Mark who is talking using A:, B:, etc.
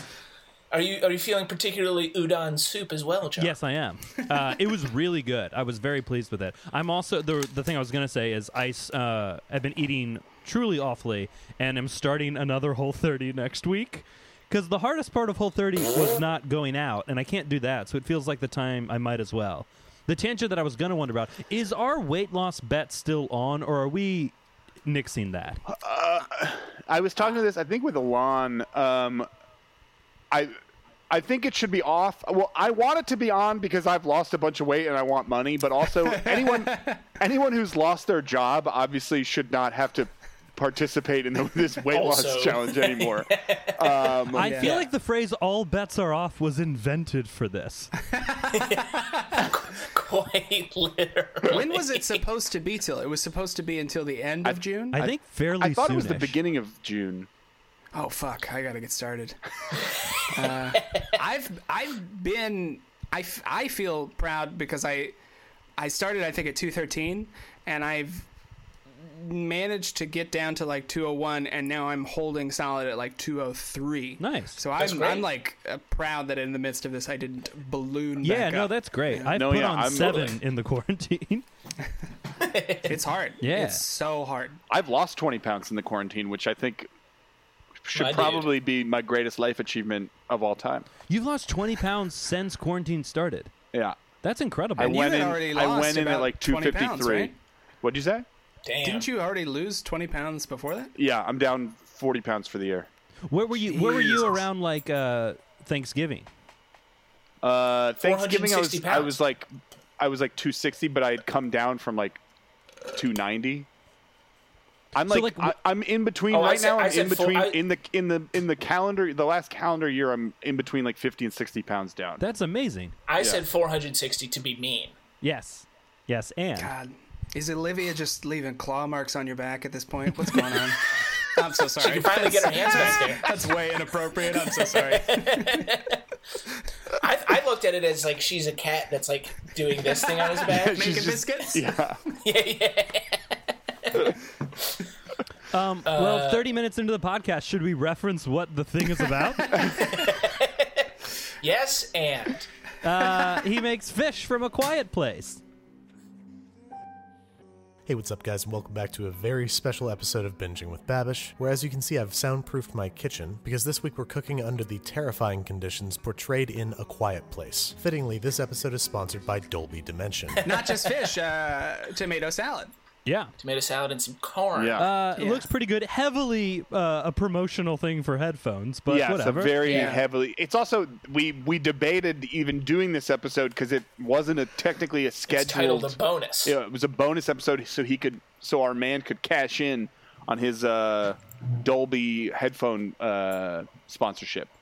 A: Are you are you feeling particularly udon soup as well, John?
B: Yes, I am. Uh, it was really good. I was very pleased with it. I'm also the the thing I was gonna say is I s- uh, have been eating truly awfully, and am starting another Whole 30 next week. Because the hardest part of Whole 30 was not going out, and I can't do that, so it feels like the time I might as well. The tangent that I was gonna wonder about is our weight loss bet still on, or are we nixing that?
C: Oh, I was talking to this, I think, with Alon. Um, I, I think it should be off. Well, I want it to be on because I've lost a bunch of weight and I want money. But also, anyone, anyone who's lost their job obviously should not have to participate in the, this weight
A: Also.
C: loss challenge anymore. Um,
B: I feel
D: Yeah.
B: like the phrase "all bets are off" was invented for this.
A: Quite literally.
D: When was it supposed to be till? It was supposed to be until the end of June.
B: I think fairly.
C: I thought it was the
B: soonish.
C: beginning of June.
D: oh fuck! I gotta get started. uh, I've I've been I, f- I feel proud because I I started I think at two thirteen and I've managed to get down to like 201 and now I'm holding solid at like 203.
B: Nice.
D: So
A: That's
D: I'm,
A: great.
D: I'm like uh, proud that in the midst of this I didn't balloon
B: Yeah,
D: back
B: no,
D: up.
B: that's great. I've
C: No,
B: put
C: yeah,
B: on
C: I'm-
B: seven in the quarantine.
D: It's hard.
B: Yeah.
D: It's so hard.
C: I've lost 20 pounds in the quarantine, which I think should
A: My dude.
C: probably be my greatest life achievement of all time.
B: You've lost 20 pounds since quarantine started.
C: Yeah.
B: That's incredible.
C: I
D: you
C: went
D: had
C: in.
D: already
C: I
D: lost
C: went in at
D: about
C: like
D: 20
C: 253.
D: pounds, right?
C: What'd you say?
A: Damn.
D: Didn't you already lose 20 pounds before that?
C: Yeah, I'm down 40 pounds for the year.
B: where were you? Where were you
D: Jesus.
B: around like uh, Thanksgiving?
C: Uh, Thanksgiving, I was,
A: 460
C: I was like, I was like 260, but I had come down from like 290. I'm
B: So,
C: like,
B: like,
C: I, I'm in between
A: Oh, I
C: right
A: said-
C: now.
A: I
C: I'm in
A: said full-
C: between
A: I-
C: in the in the in the calendar, the last calendar year. I'm in between like 50 and 60 pounds down.
B: That's amazing.
A: I said 460 to be mean.
B: Yes, yes, and
D: God. Uh, Is Olivia just leaving claw marks on your back at this point? What's going on? I'm so sorry.
A: You finally get our hands back there.
D: That's way inappropriate. I'm so sorry.
A: I, I looked at it as like she's a cat that's like doing this thing on his back.
D: Making
C: She's just-
D: biscuits?
B: um,
C: Uh,
B: well, 30 minutes into the podcast, should we reference what the thing is about?
A: Yes, and
B: uh, he makes fish from a quiet place.
E: Hey, what's up, guys, and welcome back to a very special episode of Binging with Babish, where, as you can see, I've soundproofed my kitchen because this week we're cooking under the terrifying conditions portrayed in A Quiet Place. Fittingly, this episode is sponsored by Dolby Dimension.
D: Not just fish, uh, tomato salad.
B: Yeah.
A: tomato salad and some corn.
C: yeah,
B: Uh, It looks pretty good. Heavily uh, a promotional thing for headphones, but
C: yeah. It's a
B: whatever.
C: very
A: Yeah.
C: heavily. It's also we we debated even doing this episode because it wasn't a technically a
A: It's titled
C: scheduled.
A: a bonus.
C: Yeah, it was a bonus episode, so he could, so our man could cash in on his uh, Dolby headphone uh, sponsorship.